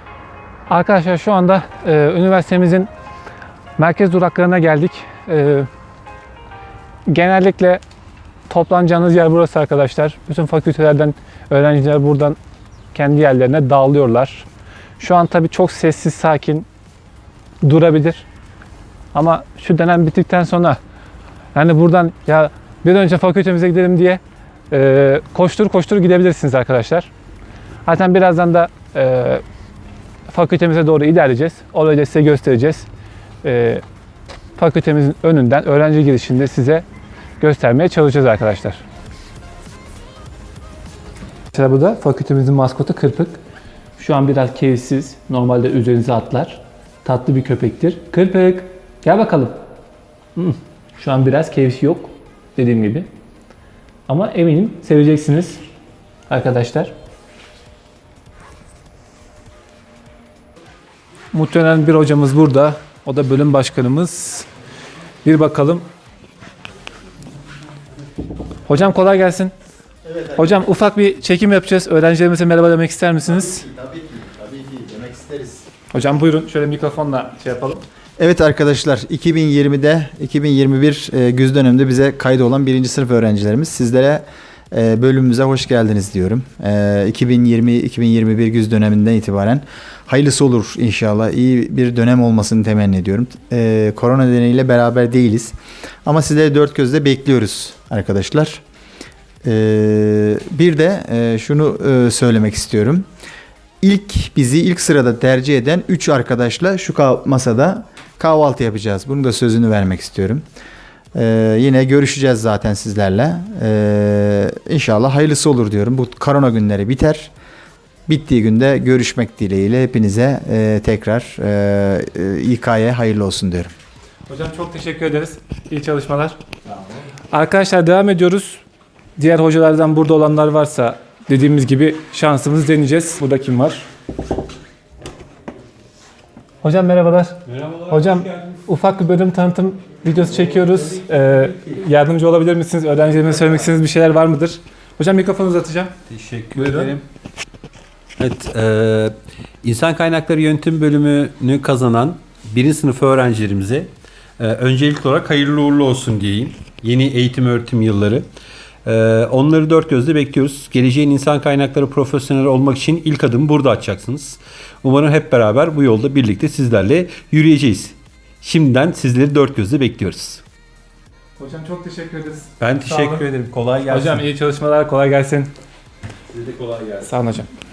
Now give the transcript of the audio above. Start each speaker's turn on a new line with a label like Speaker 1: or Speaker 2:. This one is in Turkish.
Speaker 1: Arkadaşlar şu anda e, üniversitemizin merkez duraklarına geldik. E, genellikle toplanacağınız yer burası arkadaşlar. Bütün fakültelerden öğrenciler buradan kendi yerlerine dağılıyorlar. Şu an tabii çok sessiz, sakin durabilir. Ama şu dönem bittikten sonra yani buradan ya bir önce fakültemize gidelim diye e, koştur koştur gidebilirsiniz arkadaşlar. Zaten birazdan da e, fakültemize doğru ilerleyeceğiz. Orayı da size göstereceğiz. E, fakültemizin önünden öğrenci girişinde size göstermeye çalışacağız arkadaşlar. Mesela bu da fakültemizin maskotu Kırpık. Şu an biraz keyifsiz. Normalde üzerinize atlar. Tatlı bir köpektir. Kırpık gel bakalım. Şu an biraz keyfi yok dediğim gibi. Ama eminim seveceksiniz arkadaşlar. Muhtemelen bir hocamız burada. O da bölüm başkanımız. Bir bakalım. Hocam kolay gelsin. Hocam ufak bir çekim yapacağız. Öğrencilerimize merhaba demek ister misiniz?
Speaker 2: Tabii ki, tabii ki demek isteriz.
Speaker 1: Hocam buyurun şöyle mikrofonla şey yapalım.
Speaker 2: Evet arkadaşlar 2020'de 2021 e, güz döneminde bize kaydı olan birinci sınıf öğrencilerimiz sizlere e, bölümümüze hoş geldiniz diyorum. E, 2020-2021 güz döneminden itibaren hayırlısı olur inşallah. İyi bir dönem olmasını temenni ediyorum. E, korona nedeniyle beraber değiliz. Ama sizleri dört gözle bekliyoruz arkadaşlar. E, bir de e, şunu e, söylemek istiyorum. İlk bizi ilk sırada tercih eden 3 arkadaşla şu masada kahvaltı yapacağız. Bunun da sözünü vermek istiyorum. Ee, yine görüşeceğiz zaten sizlerle. Ee, inşallah hayırlısı olur diyorum. Bu korona günleri biter. Bittiği günde görüşmek dileğiyle hepinize e, tekrar e, e, İK'ye hayırlı olsun diyorum.
Speaker 1: Hocam çok teşekkür ederiz. İyi çalışmalar. Arkadaşlar devam ediyoruz. Diğer hocalardan burada olanlar varsa dediğimiz gibi şansımızı deneyeceğiz. Burada kim var? Hocam merhabalar.
Speaker 3: Merhabalar.
Speaker 1: Hocam ufak bir bölüm tanıtım videosu çekiyoruz. Ee, yardımcı olabilir misiniz? Öğrencilerime söylemek istediğiniz bir şeyler var mıdır? Hocam mikrofonu uzatacağım.
Speaker 3: Teşekkür
Speaker 1: Buyurun.
Speaker 3: ederim. Evet, e, insan kaynakları yönetim bölümünü kazanan birinci sınıf öğrencilerimize e, öncelikli olarak hayırlı uğurlu olsun diyeyim. Yeni eğitim öğretim yılları. E, onları dört gözle bekliyoruz. Geleceğin insan kaynakları profesyoneli olmak için ilk adımı burada atacaksınız. Umarım hep beraber bu yolda birlikte sizlerle yürüyeceğiz. Şimdiden sizleri dört gözle bekliyoruz.
Speaker 1: Hocam çok teşekkür ederiz.
Speaker 3: Ben
Speaker 1: Sağ
Speaker 3: teşekkür
Speaker 1: olun.
Speaker 3: ederim. Kolay gelsin.
Speaker 1: Hocam iyi çalışmalar. Kolay gelsin.
Speaker 3: Size de kolay gelsin.
Speaker 1: Sağ olun hocam.